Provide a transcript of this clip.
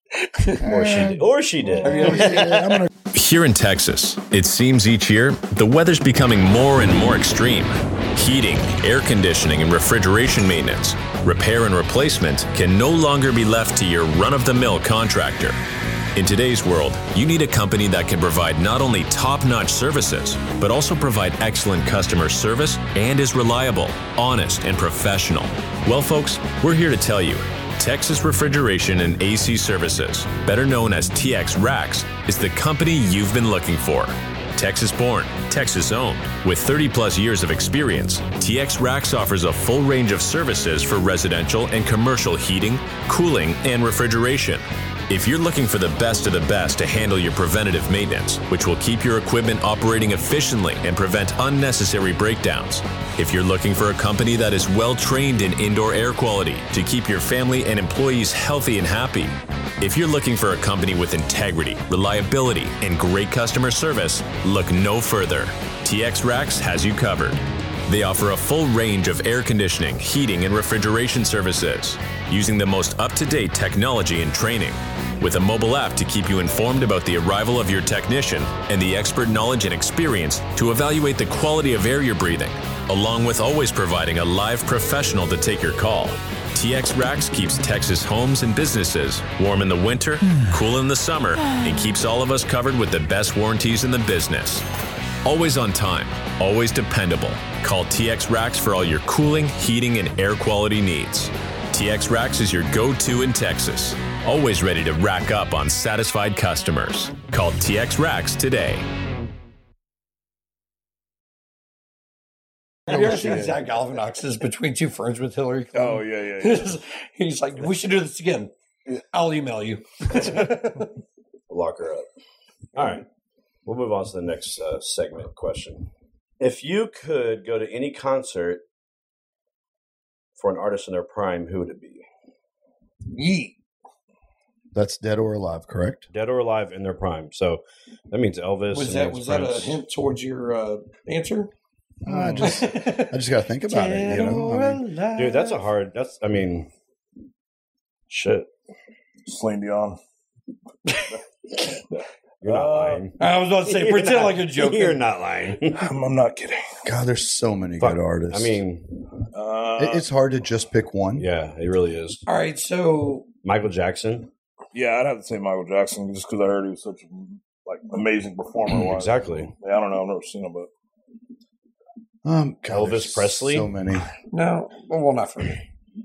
or she did. Or she Have you did. ever seen Yeah, I'm gonna Here in Texas, it seems each year the weather's becoming more and more extreme. Heating, air conditioning, and refrigeration maintenance, repair and replacement can no longer be left to your run of the mill contractor. In today's world, you need a company that can provide not only top notch services, but also provide excellent customer service and is reliable, honest, and professional. Well, folks, we're here to tell you. Texas Refrigeration and AC Services, better known as TX Racks, is the company you've been looking for. Texas born, Texas owned, with 30 plus years of experience, TX Racks offers a full range of services for residential and commercial heating, cooling, and refrigeration. If you're looking for the best of the best to handle your preventative maintenance, which will keep your equipment operating efficiently and prevent unnecessary breakdowns, if you're looking for a company that is well trained in indoor air quality to keep your family and employees healthy and happy, if you're looking for a company with integrity, reliability, and great customer service, look no further. TX Racks has you covered. They offer a full range of air conditioning, heating, and refrigeration services using the most up to date technology and training. With a mobile app to keep you informed about the arrival of your technician and the expert knowledge and experience to evaluate the quality of air you're breathing, along with always providing a live professional to take your call. TX Racks keeps Texas homes and businesses warm in the winter, cool in the summer, and keeps all of us covered with the best warranties in the business. Always on time, always dependable. Call TX Racks for all your cooling, heating, and air quality needs. TX Racks is your go to in Texas. Always ready to rack up on satisfied customers. Call TX Racks today. Have you ever seen Zach Galifianakis between two ferns with Hillary? Clinton? Oh yeah, yeah, yeah. He's like, we should do this again. I'll email you. Lock her up. All right, we'll move on to the next uh, segment question. If you could go to any concert for an artist in their prime, who would it be? Yeet. That's dead or alive, correct? Dead or alive in their prime. So that means Elvis. Was it that means was that a Prince. hint towards your uh, answer? I just, I just got to think about it. You know, I mean, Dude, that's a hard. That's I mean, shit. Celine Dion. You're not Uh, lying. I was about to say, You're pretend not- like you're joking. You're not lying. I'm, I'm not kidding. God, there's so many Fuck. good I artists. mean, Uh, It- it's hard to just pick one. yeah, it really is. All right, so Michael Jackson. yeah, I'd have to say Michael Jackson just because I heard he was such a like amazing performer. Exactly. Yeah, I don't know. I've never seen him, but Um, God, Elvis there's Presley? So many. no, well, not for me.